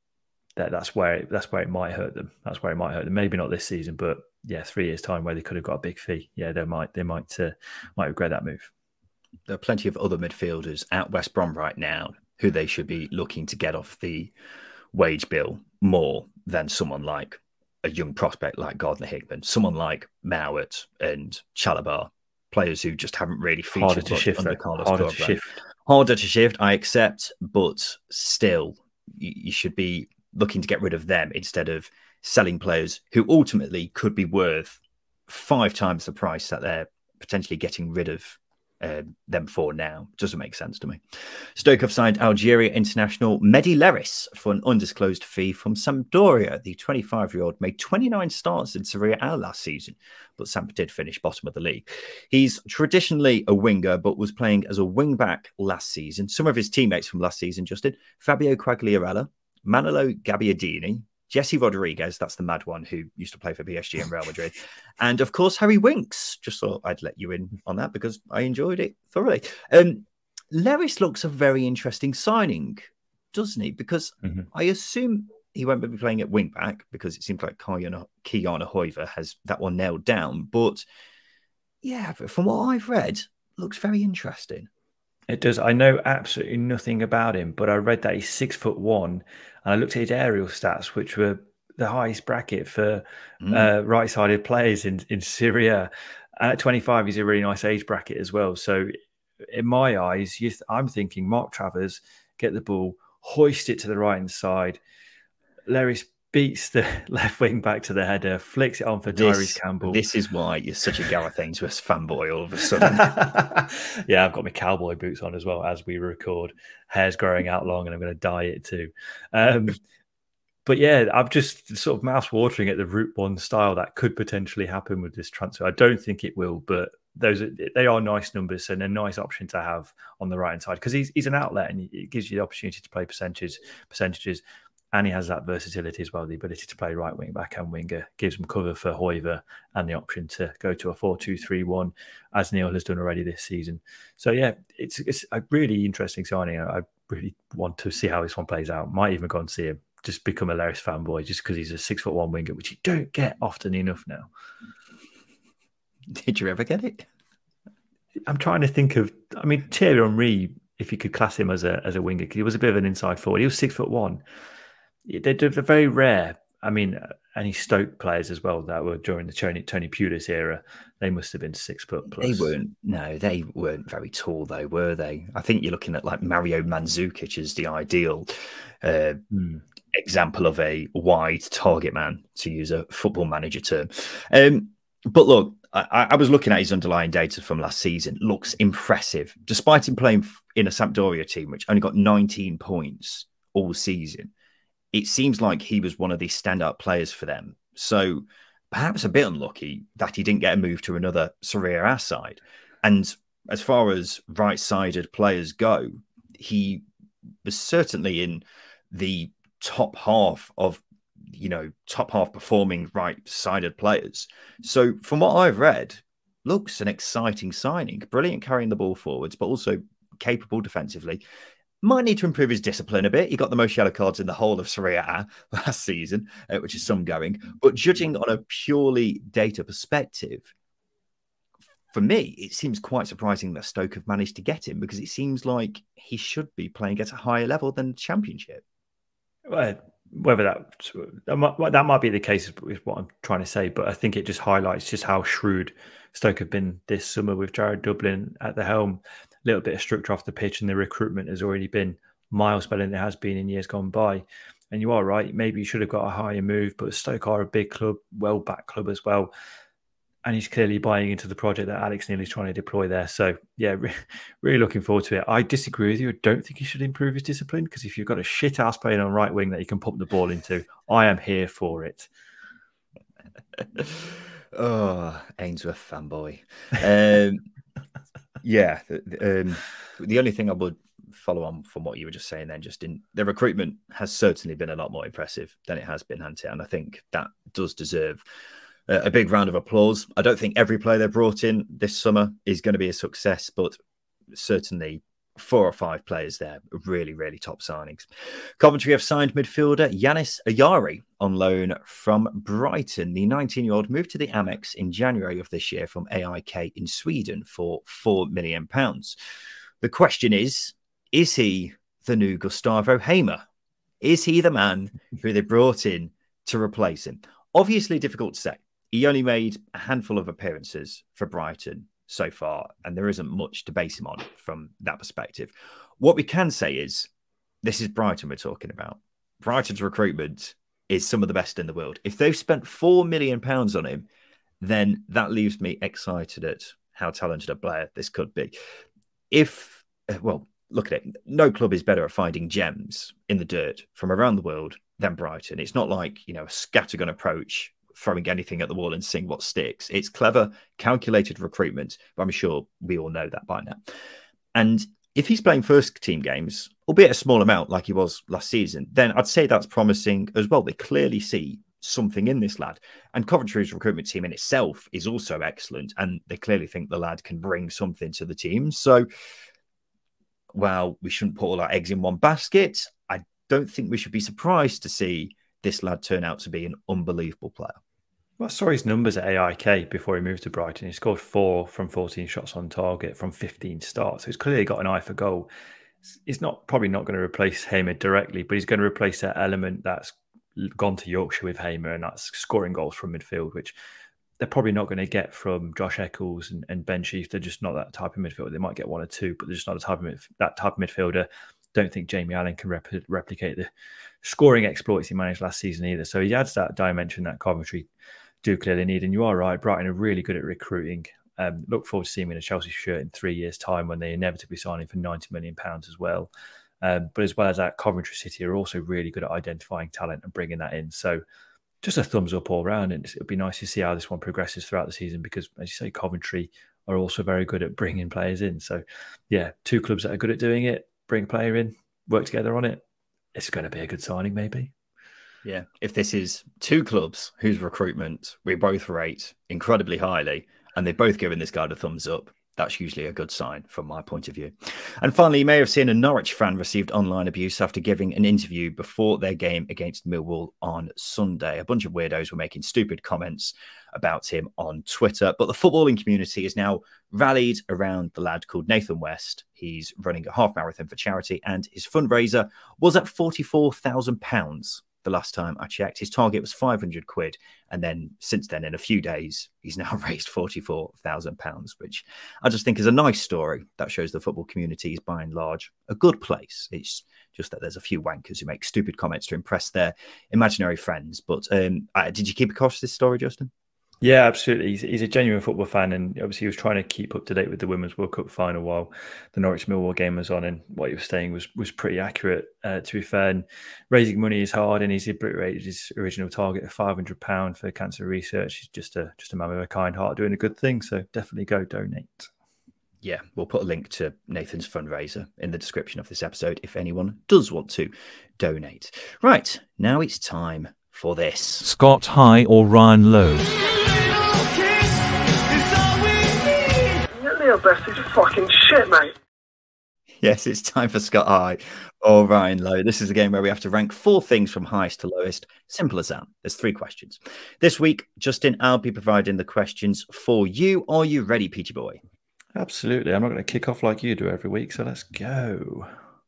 that that's where it, that's where it might hurt them. That's where it might hurt them. Maybe not this season, but yeah, three years time where they could have got a big fee. Yeah, they might they might uh, might regret that move. There are plenty of other midfielders at West Brom right now who they should be looking to get off the wage bill more than someone like a young prospect like Gardner Hickman, someone like Mowatt and Chalobah, players who just haven't really featured harder to shift, under Carlos harder to shift. Harder to shift, I accept, but still, you, you should be looking to get rid of them instead of selling players who ultimately could be worth five times the price that they're potentially getting rid of uh, them for now. Doesn't make sense to me. Stoke have signed Algeria international Mehdi Leris for an undisclosed fee from Sampdoria. The 25 year old made 29 starts in Serie A last season, but Samp did finish bottom of the league. He's traditionally a winger, but was playing as a wing back last season. Some of his teammates from last season, Justin Fabio Quagliarella, Manolo Gabbiadini, Jesse Rodriguez, that's the mad one who used to play for PSG and Real Madrid. and of course, Harry Winks. Just thought I'd let you in on that because I enjoyed it thoroughly. Um, Leris looks a very interesting signing, doesn't he? Because mm-hmm. I assume he won't be playing at wing back because it seems like Ki-Jana Hoever has that one nailed down. But yeah, from what I've read, looks very interesting. It does. I know absolutely nothing about him, but I read that he's six foot one and I looked at his aerial stats, which were the highest bracket for mm. uh, right-sided players in in Serie A. And at 25, he's a really nice age bracket as well. So, in my eyes, th- I'm thinking Mark Travers get the ball, hoist it to the right hand side. Leris beats the left wing back to the header, flicks it on for this, Tyrese Campbell. This is why you're such a Gareth Ainsworth fanboy all of a sudden. yeah, I've got my cowboy boots on as well as we record. Hair's growing out long and I'm going to dye it too. Um, but yeah, I'm just sort of mouth watering at the Route One style that could potentially happen with this transfer. I don't think it will, but those are, they are nice numbers and a nice option to have on the right hand side because he's, he's an outlet and it gives you the opportunity to play percentages percentages and he has that versatility as well, the ability to play right wing back and winger, gives him cover for Hoever and the option to go to a 4 2 3 1, as Neil has done already this season. So, yeah, it's, it's a really interesting signing. I really want to see how this one plays out. Might even go and see him, just become a Leris fanboy just because he's a six foot one winger, which you don't get often enough now. Did you ever get it? I'm trying to think of, I mean, Thierry Henry, if you could class him as a as a winger, because he was a bit of an inside forward. He was six foot one they're, they're very rare. I mean, uh, any Stoke players as well that were during the Tony, Tony Pulis era, they must have been six foot plus. They weren't. No, they weren't very tall, though, were they? I think you're looking at like Mario Mandzukic as the ideal uh, hmm. example of a wide target man, to use a football manager term. Um, but look, I, I, was looking at his underlying data from last season. Looks impressive, despite him playing in a Sampdoria team which only got 19 points all season it seems like he was one of the standout players for them. So perhaps a bit unlucky that he didn't get a move to another Serie A side. And as far as right sided players go, he was certainly in the top half of you know top half performing right sided players. So from what I've read, looks an exciting signing. Brilliant carrying the ball forwards, but also capable defensively might need to improve his discipline a bit. He got the most yellow cards in the whole of Serie A last season, uh, which is some going. But judging on a purely data perspective, for me, it seems quite surprising that Stoke have managed to get him because it seems like he should be playing at a higher level than Championship. Well, whether that that might, that might be the case is what I'm trying to say, but I think it just highlights just how shrewd Stoke have been this summer with Jared Dublin at the helm little bit of structure off the pitch, and the recruitment has already been miles better than it has been in years gone by. And you are right, maybe you should have got a higher move, but Stoke are a big club, well backed club as well. And he's clearly buying into the project that Alex Neil is trying to deploy there. So, yeah, re- really looking forward to it. I disagree with you. I don't think he should improve his discipline because if you've got a shit ass playing on right wing that you can pump the ball into, I am here for it. oh, Ainsworth fanboy. Um, yeah, um, the only thing I would follow on from what you were just saying then, just in the recruitment has certainly been a lot more impressive than it has been, Hante, and I think that does deserve a, a big round of applause. I don't think every player they brought in this summer is going to be a success, but certainly four or five players there, really, really top signings. Coventry have signed midfielder Yasin Ayari on loan from Brighton. The 19 year old moved to the Amex in January of this year from AIK in Sweden for £4 million. The question is is he the new Gustavo Hamer? Is he the man who they brought in to replace him? Obviously, difficult to say. He only made a handful of appearances for Brighton so far, and there isn't much to base him on from that perspective. What we can say is this is Brighton we're talking about. Brighton's recruitment is some of the best in the world. If they've spent four million pounds on him, then that leaves me excited at how talented a player this could be. If, uh, well, look at it, no club is better at finding gems in the dirt from around the world than Brighton. It's not like, you know, a scattergun approach, throwing anything at the wall and seeing what sticks. It's clever, calculated recruitment, but I'm sure we all know that by now. And if he's playing first team games, albeit a small amount like he was last season, then I'd say that's promising as well. They clearly see something in this lad. And Coventry's recruitment team in itself is also excellent. And they clearly think the lad can bring something to the team. So, well, we shouldn't put all our eggs in one basket. I don't think we should be surprised to see this lad turn out to be an unbelievable player. Well, I saw his numbers at AIK before he moved to Brighton. He scored four from 14 shots on target from 15 starts. So he's clearly got an eye for goal. He's not probably not going to replace Hamer directly, but he's going to replace that element that's gone to Yorkshire with Hamer, and that's scoring goals from midfield, which they're probably not going to get from Josh Eccles and, and Ben Sheaf. They're just not that type of midfielder. They might get one or two, but they're just not type that type of midfielder. Don't think Jamie Allen can rep replicate the scoring exploits he managed last season either. So he adds that dimension that Coventry do clearly need. And you are right, Brighton are really good at recruiting. Um, look forward to seeing him in a Chelsea shirt in three years' time when they inevitably sign him for ninety million pounds as well. Um, but as well as that, Coventry City are also really good at identifying talent and bringing that in. So just a thumbs up all round. And it'd be nice to see how this one progresses throughout the season because, as you say, Coventry are also very good at bringing players in. So, yeah, two clubs that are good at doing it, bring a player in, work together on it. It's going to be a good signing, maybe. Yeah, if this is two clubs whose recruitment we both rate incredibly highly, and they've both given this guy a thumbs up, that's usually a good sign from my point of view. And finally, you may have seen a Norwich fan received online abuse after giving an interview before their game against Millwall on Sunday. A bunch of weirdos were making stupid comments about him on Twitter, but the footballing community is now rallied around the lad called Nathan West. He's running a half marathon for charity, and his fundraiser was at £44,000 the last time I checked. His target was 500 quid. And then since then, in a few days, he's now raised £44,000, which I just think is a nice story that shows the football community is by and large a good place. It's just that there's a few wankers who make stupid comments to impress their imaginary friends. But um, did you keep across this story, Justin? Yeah, absolutely. He's, he's, a genuine football fan, and obviously he was trying to keep up to date with the Women's World Cup final while the Norwich Millwall game was on. And what he was saying was was pretty accurate. Uh, to be fair, and raising money is hard, and he's reiterated his original target of five hundred pound for cancer research. He's just a just a man with a kind heart doing a good thing. So definitely go donate. Yeah, we'll put a link to Nathan's fundraiser in the description of this episode if anyone does want to donate. Right now, it's time for this. Scott High or Ryan Lowe. Neil Best is fucking shit, mate. Yes, it's time for Scott High or Ryan Lowe. This is a game where we have to rank four things from highest to lowest. Simple as that. There's three questions. This week, Justin, I'll be providing the questions for you. Are you ready, Peachy Boy? Absolutely. I'm not going to kick off like you do every week, so let's go.